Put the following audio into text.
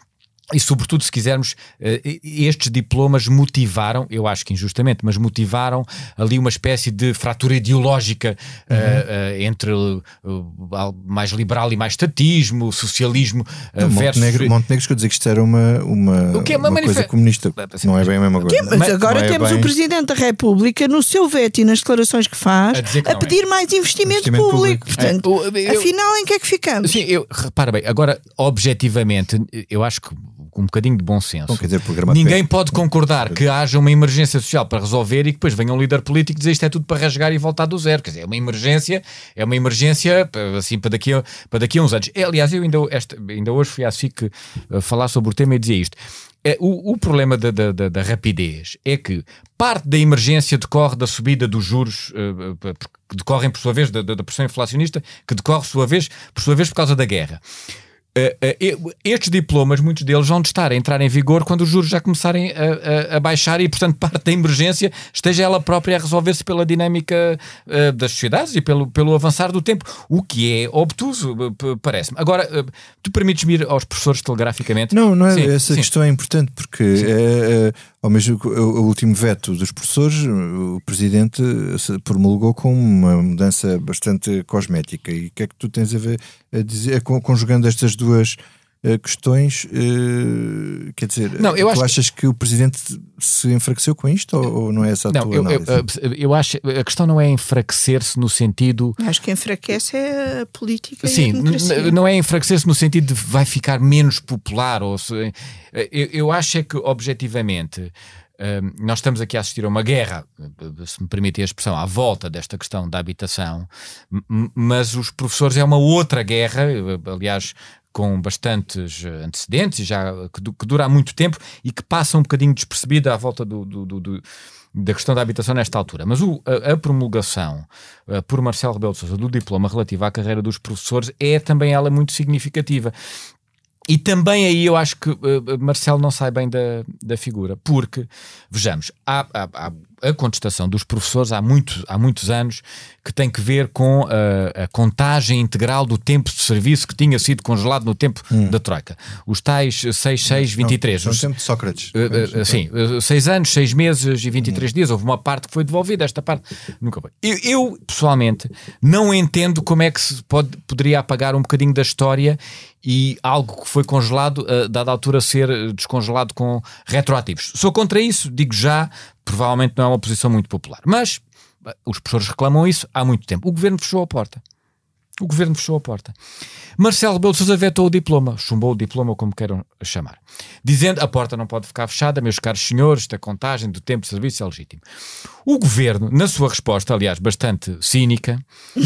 E, sobretudo, se quisermos, eh, estes diplomas motivaram, eu acho que injustamente, mas motivaram ali uma espécie de fratura ideológica eh, eh, entre eh, mais liberal e mais estatismo, socialismo Não, versus. Montenegro, Montenegro chegou a dizer que isto era uma, uma, O que é uma uma coisa comunista. Não é bem a mesma coisa. Mas Mas agora é temos bem- o Presidente da República no seu veto e nas declarações que faz A a é. pedir mais investimento, Investimento público. público. Portanto, É, o- eu- afinal, em que é que ficamos? Sim, eu, repara bem, agora, objetivamente, eu acho que com um bocadinho de bom senso. Bom, dizer, Ninguém pode concordar que haja uma emergência social para resolver e que depois venha um líder político dizer isto é tudo para rasgar e voltar do zero. Quer dizer, é uma emergência, é uma emergência assim para daqui a, para daqui a uns anos. É, aliás, eu ainda, esta, ainda hoje fui à SIC uh, falar sobre o tema e dizia isto. É, o, o problema da, da, da- da rapidez é que parte da emergência decorre da subida dos juros, uh, que decorrem por sua vez da, da da pressão inflacionista, que decorre por sua vez, por sua vez por causa da guerra. Uh, uh, estes diplomas, muitos deles vão de estar a entrar em vigor quando os juros já começarem a, a- a baixar e, portanto, parte da emergência esteja ela própria a resolver-se pela dinâmica uh, das sociedades e pelo, pelo avançar do tempo, o que é obtuso, parece-me. Agora, uh, tu permites-me ir aos professores telegraficamente? Não, não é, Sim, essa sim. questão é importante porque ao mesmo o, último veto dos professores, o presidente promulgou com uma mudança bastante cosmética. E o que é que tu tens a ver a dizer, con- conjugando estas duas questões? eh, quer dizer, Não, eu tu acho que- achas que... o presidente se enfraqueceu com isto ou, ou não é essa a Não, tua eu, eu, análise? uh, eu acho a questão não é enfraquecer-se no sentido Acho que enfraquece é a política e a Sim, n- não é enfraquecer-se no sentido de vai ficar menos popular. Ou se, eu, eu acho é que, objetivamente, nós estamos aqui a assistir a uma guerra, se me permitem a expressão, à volta desta questão da habitação, mas os professores é uma outra guerra, aliás. Com bastantes eh, antecedentes, já que, que dura há muito tempo e que passa um bocadinho despercebida à volta do- do- do, da questão da habitação nesta altura. Mas o- a, a promulgação uh, por Marcelo Rebelo de Sousa do diploma relativo à carreira dos professores é também ela muito significativa. E também aí eu acho que uh, Marcelo não sai bem da, da figura, porque, vejamos, há, há- há a contestação dos professores há, muito, há muitos anos que tem que ver com a, a contagem integral do tempo de serviço que tinha sido congelado no tempo Hum. da Troika. Os tais 6, 6, 23. No Os, tempo de Sócrates. Uh, uh, sim, uh, seis anos, seis meses e 23 Hum. dias. Houve uma parte que foi devolvida, esta parte nunca foi. Eu, eu, pessoalmente, não entendo como é que se pode, poderia apagar um bocadinho da história e algo que foi congelado, uh, dada a altura, ser descongelado com retroativos. Sou contra isso, digo já, provavelmente não é uma posição muito popular. Mas os professores reclamam isso há muito tempo. O governo fechou a porta. O governo fechou a porta. Marcelo Rebelo de Sousa vetou o diploma, chumbou o diploma, como queiram chamar, dizendo a porta não pode ficar fechada, meus caros senhores, esta contagem do tempo de serviço é legítimo. O governo, na sua resposta, aliás, bastante cínica,